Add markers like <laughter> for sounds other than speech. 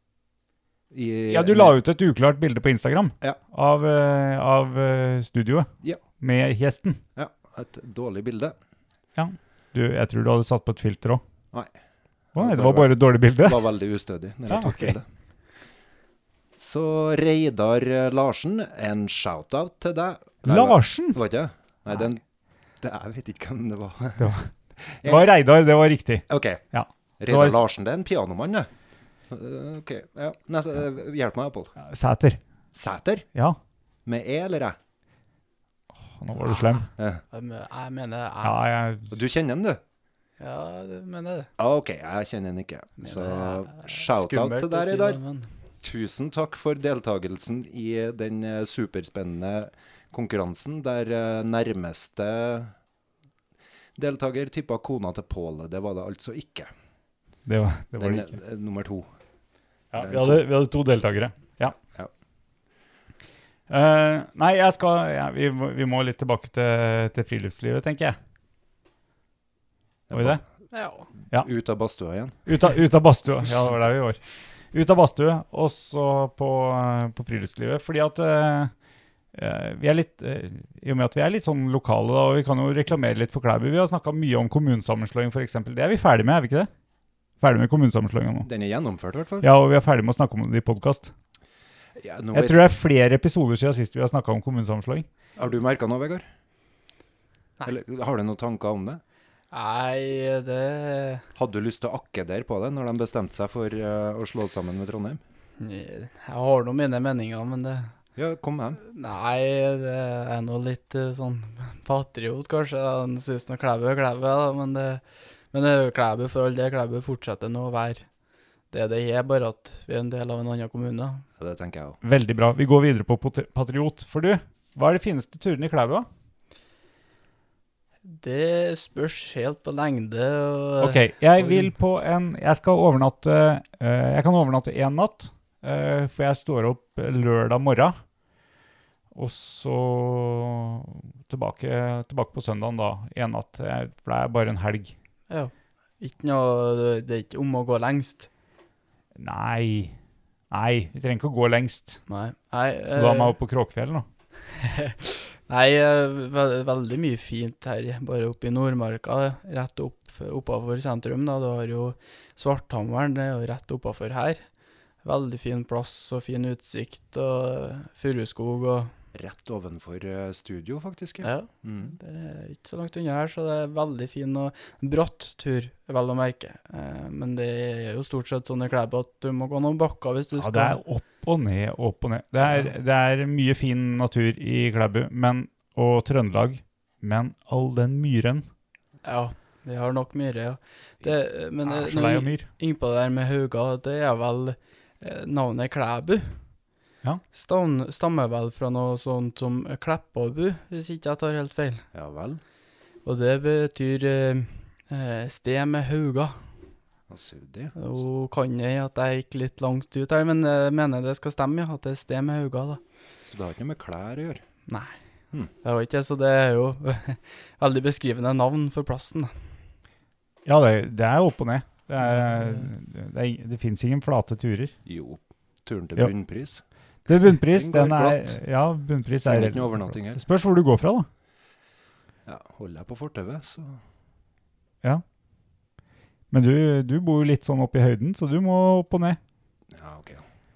I, ja, du la ut et uklart bilde på Instagram Ja. av, eh, av eh, studioet Ja. med gjesten. Ja, et dårlig <laughs> bilde. Du, jeg tror du hadde satt på et filter òg. Nei. Å nei, det var bare et dårlig Det bilde? var veldig ustødig. når jeg Ja, tok Ah, ok. bildet. Så Reidar eh, Larsen, en shout-out til deg. Nei, Larsen! Var ikke det? Nei, den det, Jeg vet ikke hvem det var. <laughs> Det var Reidar, det var riktig. OK. Ja. Så Reidar var- Larsen, det er en pianomann, det. Eh, OK. Ja. Nei, så, eh, hjelp meg, Pål. Sæter. Sæter? Ja, Med E eller æ? nå var du slem. Eh, Jeg me- jeg mener Ja, jeg, og jeg, Du kjenner han, du? Ja, det mener jeg. Ja, Ah, OK, jeg kjenner han ikke. Så shout-out Skummelt til å deg, si Reidar. det, men- Tusen takk for deltakelsen i den eh, superspennende konkurransen der eh, nærmeste deltaker tippa kona til Pål. Det var det altså ikke. det var, det var Den, det ikke. eh, nummer to. Ja, vi, hadde, vi hadde to deltakere. Ja. Ja. Eh, nei, jeg skal ja, vi, må- vi må litt tilbake til, til friluftslivet, tenker jeg. Var vi det? Ja. Ut av badstua igjen. Ut av, ut av badstua. Ja, det var der vi var. Ut av badstue, og så på, på friluftslivet. Fordi at eh, eh, vi er litt, eh, i og med at vi er litt sånn lokale, da, og vi kan jo reklamere litt for Klæbu. Vi har snakka mye om kommunesammenslåing, f.eks. Det er vi ferdig med, er vi ikke det? Ferdig med kommunesammenslåinga nå. Den er gjennomført, i hvert fall. Ja, og vi er ferdig med å snakke om det i podkast. Ja, nå Jeg vet- tror det er flere episoder siden sist vi har snakka om kommunesammenslåing. Har du merka noe, Vegard? Nei. Eller har du noen tanker om det? Nei, det Hadde du lyst til å akkedere på det når de bestemte seg for eh, å slå sammen med Trondheim? Jeg har nå mine meninger, men det Ja, kom med dem. Nei, det er nå litt eh, sånn patriot, kanskje. Han syns nå Klæbu er Klæbu, ja, da, men det, men det er jo Klæbu for all del. Klæbu fortsetter nå å være det det er, bare at vi er en del av en annen kommune. Ja, Det tenker jeg òg. Veldig bra. Vi går videre på pot- Patriot. For du, hva er de fineste turene i Klæbu? da? Det spørs helt på lengde. Og, Ok, jeg vil på en Jeg skal overnatte eh, Jeg kan overnatte én natt, eh, for jeg står opp lørdag morgen. Og så tilbake, tilbake på søndagen da, en natt, eh, for det er bare en helg. Ja. Ikke noe Det er ikke om å gå lengst. Nei. Nei, vi trenger ikke å gå lengst. Nei. Nei, Skal du ha eh, meg opp på Kråkfjell nå? Nei, eh, ve veldig mye fint her, bare oppe i Nordmarka, rett opp, oppafor sentrum. da, Du har jo Svarthammeren, det er jo rett oppafor her. Veldig fin plass og fin utsikt og eh, furuskog og Rett ovenfor eh, studio, faktisk. Ja, Mm. det er ikke så langt unna her, så det er veldig fin og bratt tur, vel å merke. Eh, Men det er jo stort sett sånn i Klæbu at du må gå noen bakker hvis du Ja, det skal er opp og ned, opp og ned. Det er, det er mye fin natur i Klæbu men- og Trøndelag, men all den myren Ja, vi har nok myre, ja. Det, men Jeg eh, er så når lei vi- av myr. Innpå der med Hauga, det er vel eh, navnet Klæbu. Ja. Stavn- stammer vel fra noe sånt som Kleppabu, hvis ikke jeg tar helt feil. Ja vel. Og det betyr eh, eh, sted med Hauga. Og Saudi. Og kan jeg at jeg gikk litt langt ut her, men jeg mener det skal stemme, ja, at det er sted med Hauga, da. Så det har ikke noe med klær å gjøre. Det var ikke det, så det er jo <laughs> veldig beskrivende navn for plassen. da. Ja, det, det er opp og ned. Det, er, det, er, det finnes ingen flate turer. Jo. Turen til Ja. bunnpris. Det er bunnpris. Den Den går er, glatt. ja, bunnpris er Trenger ikke relativt noe overnatting glatt. her. Spørs hvor du går fra, da. Ja, Holder jeg på fortauet, så Men du, du bor jo litt sånn oppe i høyden, så du må opp og ned. Ja, OK.